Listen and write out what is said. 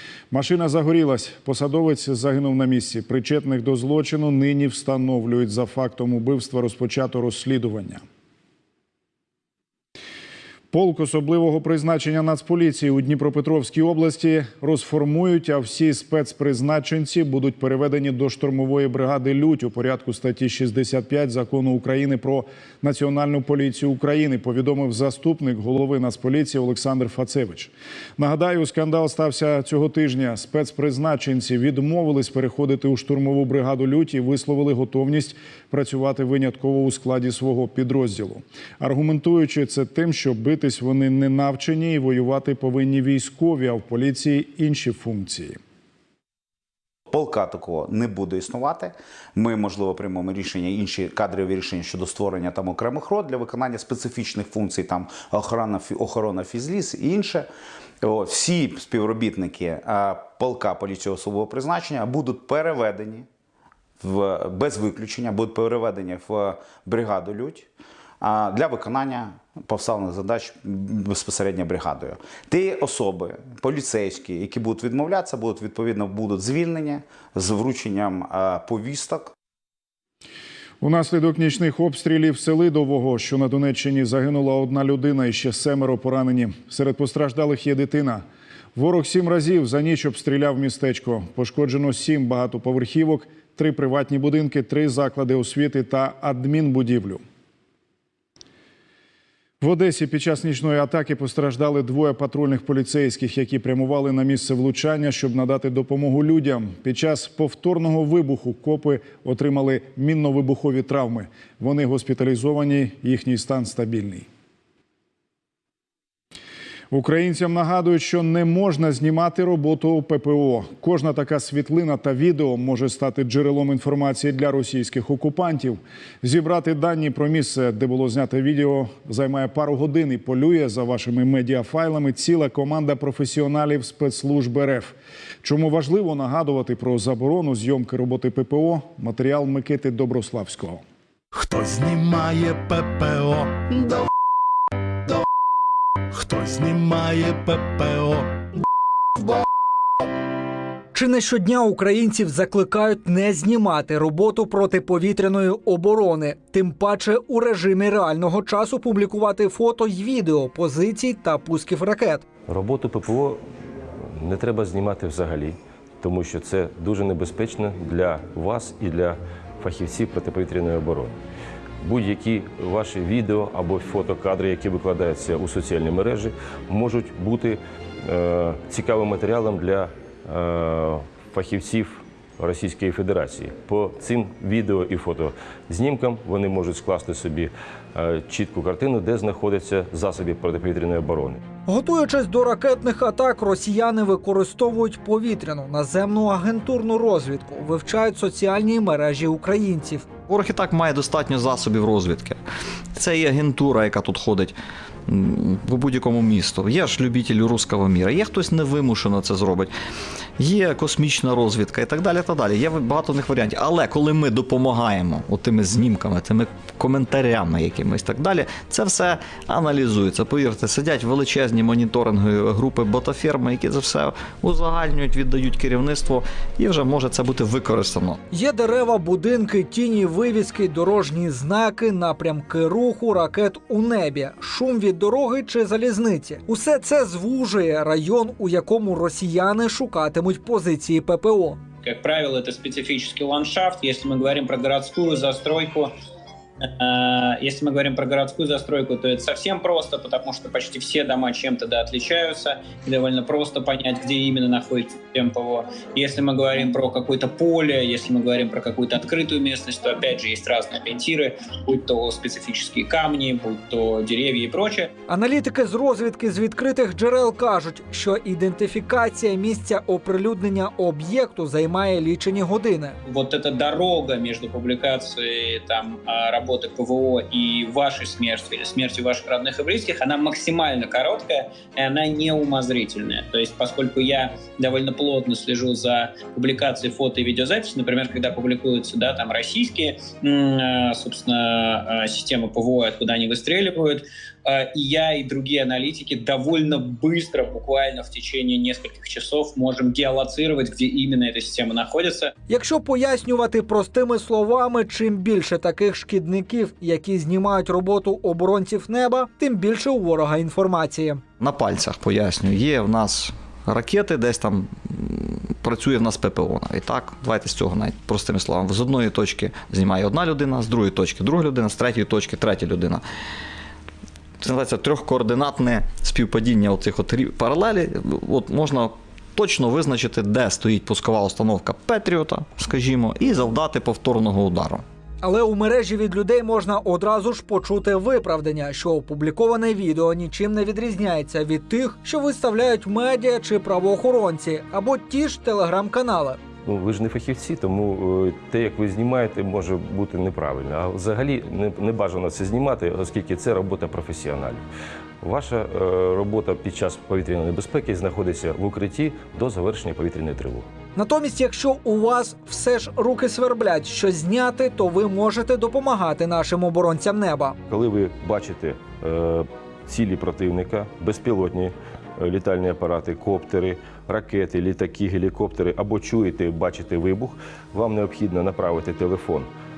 Машина загорілась. Посадовець загинув на місці. Причетних до злочину нині встановлюють за фактом убивства розпочато розслідування. Полк особливого призначення Нацполіції у Дніпропетровській області розформують, а всі спецпризначенці будуть переведені до штурмової бригади Лють у порядку статті 65 закону України про національну поліцію України. Повідомив заступник голови Нацполіції Олександр Фацевич. Нагадаю, скандал стався цього тижня. Спецпризначенці відмовились переходити у штурмову бригаду Лють і висловили готовність працювати винятково у складі свого підрозділу, аргументуючи це тим, що битись вони не навчені і воювати повинні військові, а в поліції інші функції. Полка такого не буде існувати. Ми, можливо, приймемо рішення, інші кадрові рішення щодо створення там окремих род для виконання специфічних функцій, там охорона, охорона фізліс і інше. О, всі співробітники е, полка поліції особового призначення будуть переведені в без виключення, будуть переведені в бригаду Людь для виконання поставлених задач безпосередньо бригадою. Ті особи, поліцейські, які будуть відмовлятися, будуть відповідно будуть звільнені з врученням повісток. Унаслідок нічних обстрілів Селидового, що на Донеччині загинула одна людина і ще семеро поранені. Серед постраждалих є дитина. Ворог сім разів за ніч обстріляв містечко. Пошкоджено сім багатоповерхівок, три приватні будинки, три заклади освіти та адмінбудівлю. В Одесі під час нічної атаки постраждали двоє патрульних поліцейських, які прямували на місце влучання, щоб надати допомогу людям. Під час повторного вибуху копи отримали мінно-вибухові травми. Вони госпіталізовані, їхній стан стабільний. Українцям нагадують, що не можна знімати роботу ППО. Кожна така світлина та відео може стати джерелом інформації для російських окупантів. Зібрати дані про місце, де було знято відео, займає пару годин і полює за вашими медіафайлами ціла команда професіоналів спецслужб РФ. Чому важливо нагадувати про заборону зйомки роботи ППО? Матеріал Микити Доброславського. Хто знімає ППО? До до Хто знімає ППО? Чи не щодня українців закликають не знімати роботу протиповітряної оборони, тим паче у режимі реального часу публікувати фото й відео позицій та пусків ракет. Роботу ППО не треба знімати взагалі, тому що це дуже небезпечно для вас і для фахівців протиповітряної оборони. Будь-які ваші відео або фотокадри, які викладаються у соціальні мережі, можуть бути е, цікавим матеріалом для е, фахівців Російської Федерації. По цим відео і фотознімкам вони можуть скласти собі е, чітку картину, де знаходяться засоби протиповітряної оборони. Готуючись до ракетних атак, росіяни використовують повітряну наземну агентурну розвідку, вивчають соціальні мережі українців. Ворог і так має достатньо засобів розвідки. Це і агентура, яка тут ходить в будь-якому місту. Є ж любителі руського міра, є хтось невимушено це зробить, є космічна розвідка і так далі. так далі. Є багато них варіантів. Але коли ми допомагаємо тими знімками, тими коментарями якимись так далі, це все аналізується. Повірте, сидять величезні моніторингові групи ботаферми, які це все узагальнюють, віддають керівництву, і вже може це бути використано. Є дерева, будинки, тіні, вивіски, дорожні знаки, напрямки руху, ракет у небі, шум від дороги чи залізниці. Усе це звужує район, у якому росіяни шукатимуть займуть позиції ППО. Як правило, це специфічний ландшафт. Якщо ми говоримо про городську застройку, Э, если мы говорим про городскую застройку, то это совсем просто, потому что почти все дома чем-то да отличаются, и довольно просто понять, где именно находится темпово. Если мы говорим про какое-то поле, если мы говорим про какую-то открытую местность, то опять же есть разные ориентиры, будь то специфические камни, будь то деревья и прочее. Аналитики з розвідки з открытых джерел кажуть, что идентификация місця оприлюднення об'єкту займає лічені години. Вот эта дорога между публикацией там работы работы ПВО и вашей смерти или смерти ваших родных и близких, она максимально короткая и она не умозрительная. То есть, поскольку я довольно плотно слежу за публикацией фото и видеозаписи, например, когда публикуются, да, там российские, э, собственно, э, системы ПВО, откуда они выстреливают, и я, и другие аналитики довольно быстро, буквально в течение нескольких часов можем геолоцировать, где именно эта система находится, Якщо пояснювати простими словами, чим більше таких шкідників, які знімають роботу оборонців неба, тим більше у ворога інформації. На пальцях пояснюю, є в нас ракети, десь там працює в нас ППО навіть так. Давайте з цього навіть простими словами. З одної точки знімає одна людина, з другої точки друга людина, з третьої точки третя людина. Це називається трьохкоординатне співпадіння оцих от паралелі. От можна точно визначити, де стоїть пускова установка Петріота, скажімо, і завдати повторного удару. Але у мережі від людей можна одразу ж почути виправдання, що опубліковане відео нічим не відрізняється від тих, що виставляють медіа чи правоохоронці, або ті ж телеграм-канали. Ну, ви ж не фахівці, тому е, те, як ви знімаєте, може бути неправильно. А взагалі не, не бажано це знімати, оскільки це робота професіоналів. Ваша е, робота під час повітряної безпеки знаходиться в укритті до завершення повітряної тривоги. Натомість, якщо у вас все ж руки сверблять щось зняти, то ви можете допомагати нашим оборонцям неба. Коли ви бачите е, цілі противника, безпілотні літальні апарати, коптери, ракети, літаки, гелікоптери, або чуєте, бачите вибух, вам необхідно направити телефон